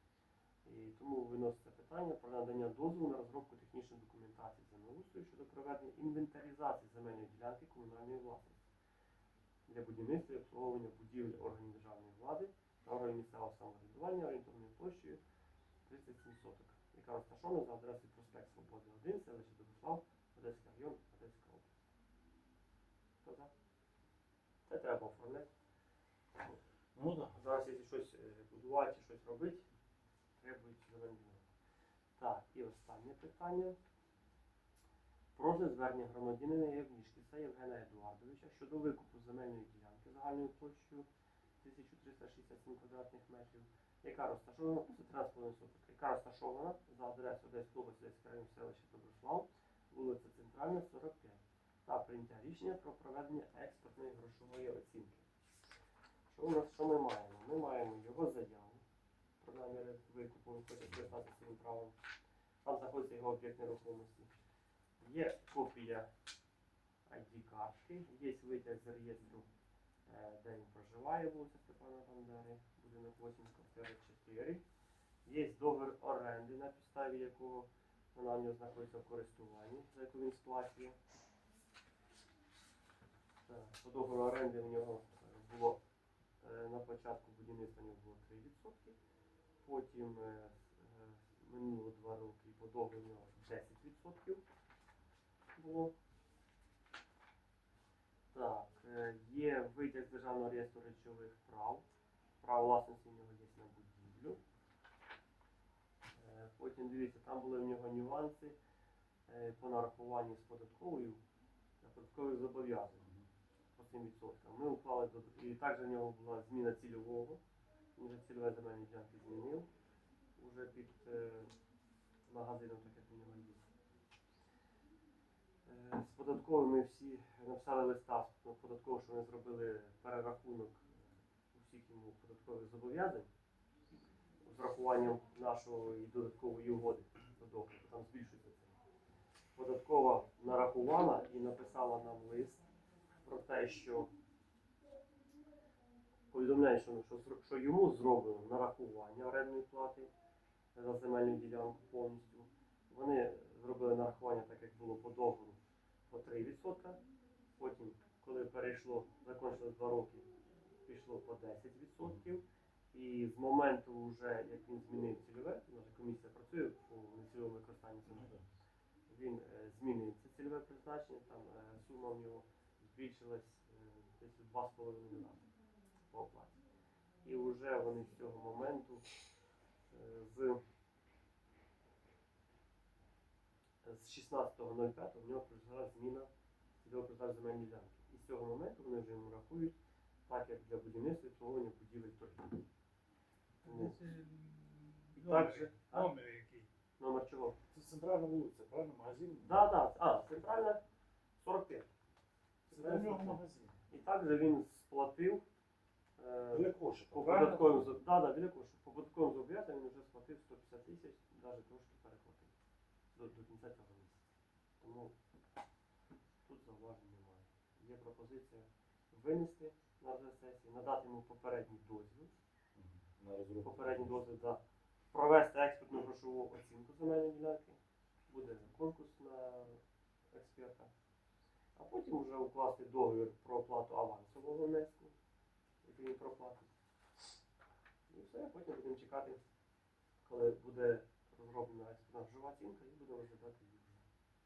І тому виноситься питання про надання дозволу на розробку технічної документації землеустрою щодо проведення інвентаризації земельної ділянки комунальної власності для будівництва і обслуговування будівель органів державної влади та органів місцевого самоврядування орієнтовною площею 37 соток, яка розташована за адресою проспект Свободи 1, селище Доброслав, Одеський район, Одеська область. Хто за? Це треба оформляти. Ну так. Зараз, якщо щось е, будувати, щось робити, требують ділянки. Так, і останнє питання. Про звернення громадянина Євнішкіса Євгена Едуардовича щодо викупу земельної ділянки загальною площею 1367 квадратних метрів, яка розташована, це 13,5 соток, яка розташована за адресою Одеської області, Одеський селища Доброслав, вулиця Центральна, 45, та прийняття рішення про проведення експортної грошової оцінки. Що у нас що ми маємо? Ми маємо його заяву про наміри викупу, хоче скористатися своїм правом. Там знаходиться його об'єкт нерухомості. Є копія ID-картки, є витяг з реєстру, е, де він проживає, вулиця Степана Бандери, будинок 8, квартира 4. Є договір оренди, на підставі якого вона в нього знаходиться в користуванні, за яку він сплачує. По договору оренди в нього е, було Е, на початку будівництва було 3%, потім е, минуло 2 роки по договору нього 10% було. Так, є витяг з державного реєстру речових прав. Право власності в нього є на будівлю. Е, Потім дивіться, там були в нього нюанси е, по нарахуванню з податковою податкових зобов'язань по цим відсоткам. Ми уклали і також в нього була зміна цільового. Він вже цільове земельні ділянки змінив уже під е, магазином, так як у нього є. З податковою ми всі написали листа з податково, що вони зробили перерахунок йому податкових зобов'язань з врахуванням нашого і додаткової угоди до доходу, там збільшується це. Податкова нарахувала і написала нам лист про те, що повідомляє, що, що, йому зроблено нарахування орендної плати за земельну ділянку повністю. Вони зробили нарахування так, як було по договору, по 3%. Потім, коли перейшло, закончилось 2 роки, пішло по 10%. І з моменту, вже, як він змінив цільове, наша комісія працює по нецільовому використанню земель, він е, змінив це цільове призначення, там е, сума в нього збільшилась е, десь у 2,5 рази по оплаті. І вже вони з цього моменту з, з 16.05 в нього прийшла зміна цільового призначення земельної ділянки. І з цього моменту вони вже йому рахують так, як для будівництва обслуговування будівель торгів. Тому Це, номер, так же, а? номер який. номер чого? Це центральна вулиця, правильно? Магазин? Да, да, а, центральна 45. Це нього магазин. І також він сплатив е, Біля кошика, по правильно? податковим зоб- да, да, біля коштів. По податковим зобов'язанням він вже сплатив 150 тисяч, навіть трошки переплатив до, до кінця цього місяця. Тому тут зауважень немає. Є пропозиція винести на сесії, надати йому попередній дозвіл. На розробку. Попередній дозвіл да, провести експертну грошову оцінку земельної ділянки. Буде конкурс на експерта. А потім вже укласти договір про оплату авансового внеску, який він проплатить. І все, потім будемо чекати, коли буде розроблена експертна грошова оцінка і будемо розглядати її вже